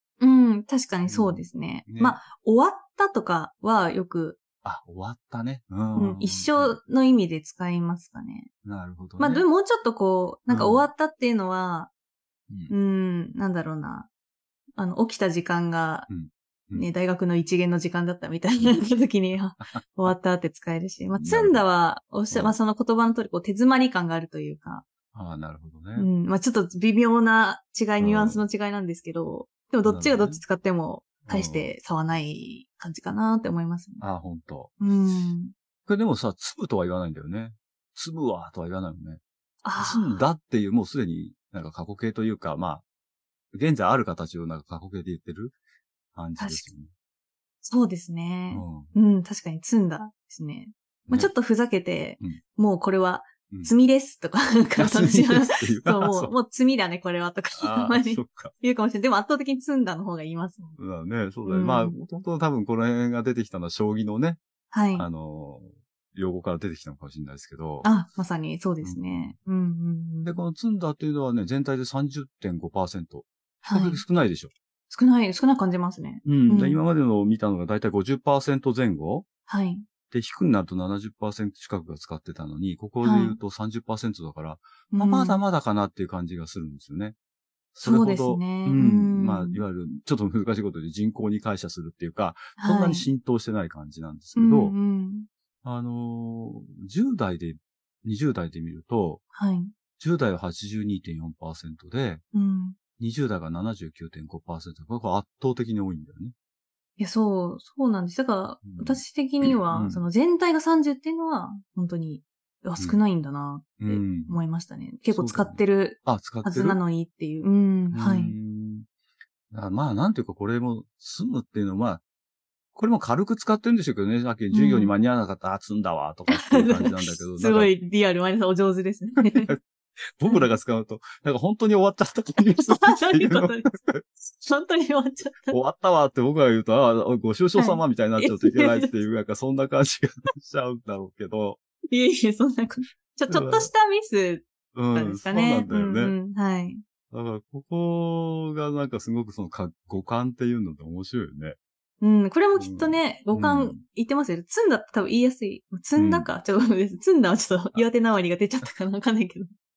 うん、確かにそうですね。ねまあ、終わったとかはよくあ、終わったね。うんうん。一生の意味で使いますかね。なるほど、ね。まあ、でも、もうちょっとこう、なんかうん終わったっていうのは、うんう、ん、なんだろうな。あの、起きた時間が、うんね、大学の一限の時間だったみたいな 時に、あ終わったって使えるし、まあ、積んだは、おっしゃ、うんまあ、その言葉の通り、こう、手詰まり感があるというか、ああ、なるほどね。うん、まあ、ちょっと微妙な違い、うんニュアンスの違いなんですけど、でもどっちがどっち使っても、大しうん。て差はない感じかなって思いますね。ああ、ほんと。うん。これでもさ、粒とは言わないんだよね。粒はとは言わないよね。あ積んだっていう、もうすでに、なんか過去形というか、まあ、現在ある形をなんか過去形で言ってる感じですよね。そうですうね。んうん、確かに積んだですね。まあ、ねちょっとふざけて、うんもうこれはうん罪です とか、なんか私は、っていう そう、あも う、もう罪だね、これはとか、ああんまあ、りそっか。言うかもしれない。でも圧倒的に積んだの方が言いますもん。そうだね、そうだね。うんまあ、本当多分この辺が出てきたのは将棋のね、はい。あのー、用語から出てきたのかもしれないですけど。あ、まさにそうですね。うん、うん、うん。で、この積んだっていうのはね、全体で30.5%。はい比較的少ないでしょ。少ない、少なく感じますね。うん。でうん今までのを見たのがだいたい50%前後。はい。で、引くになると70%近くが使ってたのに、ここで言うと30%だから、まあまだうんまだかなっていう感じがするんですよね。そうれですほどね。うん。うんまあ、いわゆる、ちょっと難しいことで人口に解釈するっていうか、はいそんなに浸透してない感じなんですけうんど、うんあのー10代で、20代で見ると、はい。 10代は82.4%で、うん。 20代が79.5%。これが圧倒的に多いんだよね。いや、そう、そうなんです。だから、うん私的には、うんその全体が30っていうのは、本当に、あ少ないんだなってうん思いましたね。結構使ってるあ、使ってはるずなのにっていう。うん、はうーい。んあまあ、なんていうか、これも、住むっていうのは、これも軽く使ってるんでしょうけどね、さっき授業に間に合わなかった、あ、積んだわ、とかっていう感じなんだけど。 すごいリアル、マイナさんお上手です ね。僕らが使うと、なんか本当に終わっちゃった感じがする そういうことです。本当に終わっちゃっ終わったわって僕が言うと、ああ、ご愁傷様みたいになっちゃうといけないっていう、なんかそんな感じがしちゃうんだろうけど。た。いえいえ、そんなこと。ちょ、ちょっとしたミスうだったんでん、すそかうなね。んだよね。うんうんはい。だから、ここがなんかすごくそのか五感っていうのって面白いよね。うん、これもきっとね、うん五感言ってますよ。積んだって多分言いやすい。積んだか、ちょっとごめんなさい積んだはちょっと岩手なわりが出ちゃったかなわかんない けど。